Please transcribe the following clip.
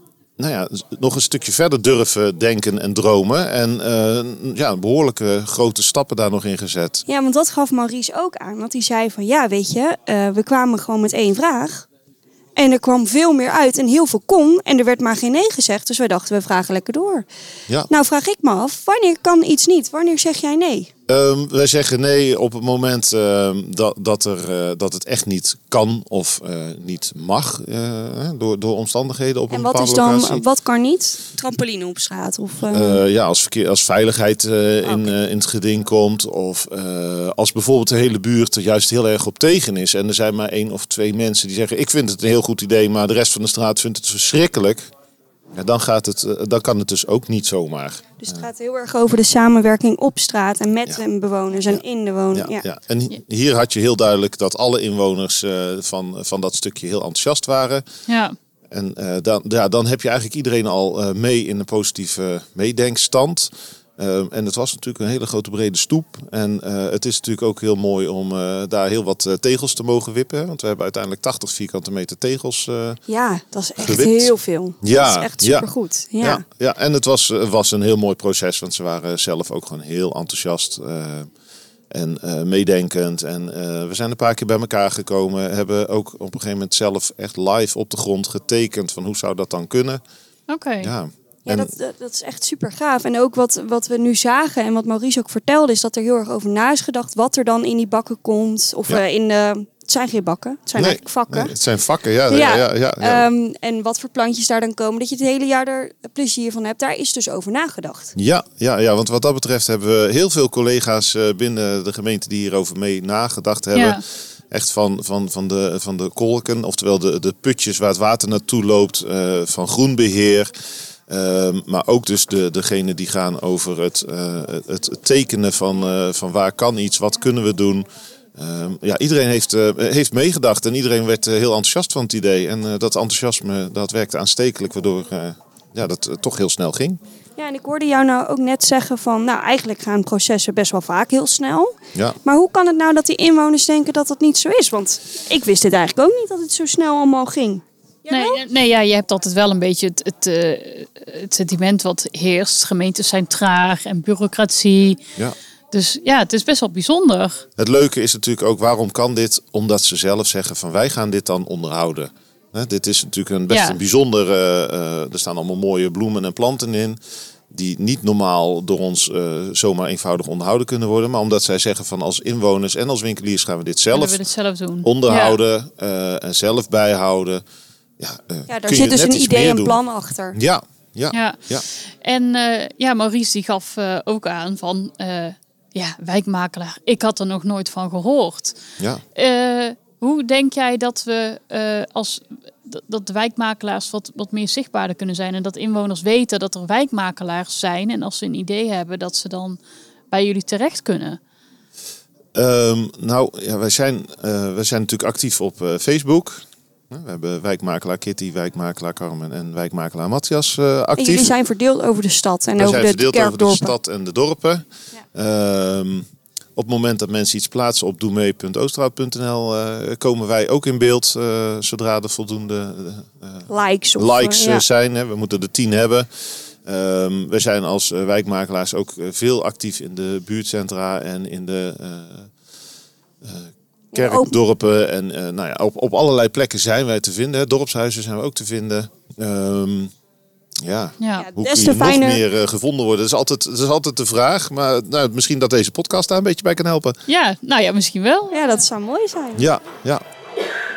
nou ja, nog een stukje verder durven denken en dromen. En eh, ja, behoorlijke grote stappen daar nog in gezet. Ja, want dat gaf Maurice ook aan. Want die zei van, ja, weet je, eh, we kwamen gewoon met één vraag. En er kwam veel meer uit en heel veel kon. En er werd maar geen nee gezegd. Dus wij dachten, we vragen lekker door. Ja. Nou vraag ik me af, wanneer kan iets niet? Wanneer zeg jij nee? Ehm, wij zeggen nee op het moment ehm, dat, dat, er, eh, dat het echt niet kan of eh, niet mag eh, hè, door, door omstandigheden op En een wat bepaalde is dan, locatie. wat kan niet? Trampoline op straat of... eh, Eh, ja, als, verkeer, als veiligheid eh, Ah, in, eh, in het geding komt. Of eh, als bijvoorbeeld de hele buurt er juist heel erg op tegen is. En er zijn maar één of twee mensen die zeggen: Ik vind het een heel goed idee, maar de rest van de straat vindt het verschrikkelijk. Ja, dan, gaat het, eh, dan kan het dus ook niet zomaar. Dus het gaat heel erg over de samenwerking op straat en met de bewoners en in de woning. Ja, Ja. ja. En hi- hier had je heel duidelijk dat alle inwoners eh, van, van dat stukje heel enthousiast waren. Ja. En eh, dan, ja, dan heb je eigenlijk iedereen al eh, mee in een positieve meedenkstand. Ehm, en het was natuurlijk een hele grote brede stoep. En eh, het is natuurlijk ook heel mooi om eh, daar heel wat eh, tegels te mogen wippen. hè. Want we hebben uiteindelijk 80 vierkante meter tegels. eh, Ja, dat is echt Gewipt. heel veel. Ja, dat is echt ja. supergoed. Ja. ja, ja, en het was, eh, was een heel mooi proces, want ze waren zelf ook gewoon heel enthousiast eh, en eh, meedenkend. En eh, we zijn een paar keer bij elkaar gekomen, hebben ook op een gegeven moment zelf echt live op de grond getekend van hoe zou dat dan kunnen. Oké. Ja, Ja, en, dat, dat, dat is echt super gaaf. En ook wat, wat we nu zagen en wat Maurice ook vertelde, is dat er heel erg over na is gedacht wat er dan in die bakken komt. Of Ja. eh, in de. Het zijn geen bakken, het zijn Nee, eigenlijk vakken. nee, het zijn vakken, ja. ja. ja, ja, ehm, en wat voor plantjes daar dan komen, dat je het hele jaar er plezier van hebt, daar is dus over nagedacht. Ja, ja, ja, want wat dat betreft hebben we heel veel collega's eh, binnen de gemeente die hierover mee nagedacht hebben. Ja. Echt van, van, van, de, van de kolken, oftewel de, de putjes waar het water naartoe loopt, eh, van groenbeheer. Ehm, maar ook dus de, degene die gaan over het, eh, het het tekenen van, eh, van waar kan iets, wat kunnen we doen. Ehm, ja, iedereen heeft, eh, heeft meegedacht en iedereen werd eh, heel enthousiast van het idee. En eh, dat enthousiasme dat werkte aanstekelijk, waardoor eh, ja, dat eh, toch heel snel ging. Ja, en ik hoorde jou nou ook net zeggen van, nou eigenlijk gaan processen best wel vaak heel snel. Ja. Maar hoe kan het nou dat die inwoners denken dat dat niet zo is? Want ik wist het eigenlijk ook niet dat het zo snel allemaal ging. Nee, nee ja, je hebt altijd wel een beetje het, het, eh, het sentiment wat heerst. Gemeentes zijn traag en bureaucratie. Ja. Dus ja, het is best wel bijzonder. Het leuke is natuurlijk ook waarom kan dit? Omdat ze zelf zeggen van wij gaan dit dan onderhouden. Hè, dit is natuurlijk een best Ja. een bijzonder. eh, eh, er staan allemaal mooie bloemen en planten in. Die niet normaal door ons eh, zomaar eenvoudig onderhouden kunnen worden. Maar omdat zij zeggen van als inwoners en als winkeliers gaan we dit En zelf we dus- het zelf doen. onderhouden eh, en zelf bijhouden. Ja, eh, Ja, kun daar je zit dus net een iets idee meer en doen. plan achter. Ja, ja, Ja. ja. ja. En eh, ja, Maurice die gaf eh, ook aan van... eh, ja, wijkmakelaar, ik had er nog nooit van gehoord. ja. Eh, hoe denk jij dat we eh, als dat- dat de wijkmakelaars wat, wat meer zichtbaarder kunnen zijn en dat inwoners weten dat er wijkmakelaars zijn en als ze een idee hebben dat ze dan bij jullie terecht kunnen? Ehm, nou, ja, wij, zijn, eh, wij zijn natuurlijk actief op eh, Facebook. We hebben wijkmakelaar Kitty, wijkmakelaar Carmen en wijkmakelaar Matthias eh, En actief. jullie zijn verdeeld over de stad en Wij over zijn de verdeeld over de kerkdorpen. stad en de dorpen. Ehm, op het moment dat mensen iets plaatsen op doemee.oosterhout.nl eh, komen wij ook in beeld eh, zodra er voldoende eh, Likes. Of, likes eh, eh, ja. zijn. Hè. We moeten er tien hebben. Ehm, we zijn als eh, wijkmakelaars ook eh, veel actief in de buurtcentra en in de eh, eh, kerkdorpen. En eh, nou ja, op, op allerlei plekken zijn wij te vinden. hè. Dorpshuizen zijn we ook te vinden. Ehm, ja. Ja, Ja, Hoe Des kun te je nog fijner. meer eh, gevonden worden? Dat is, altijd, dat is altijd de vraag. Maar nou, misschien dat deze podcast daar een beetje bij kan helpen. ja nou ja, misschien wel. ja, dat zou mooi zijn. Ja, ja.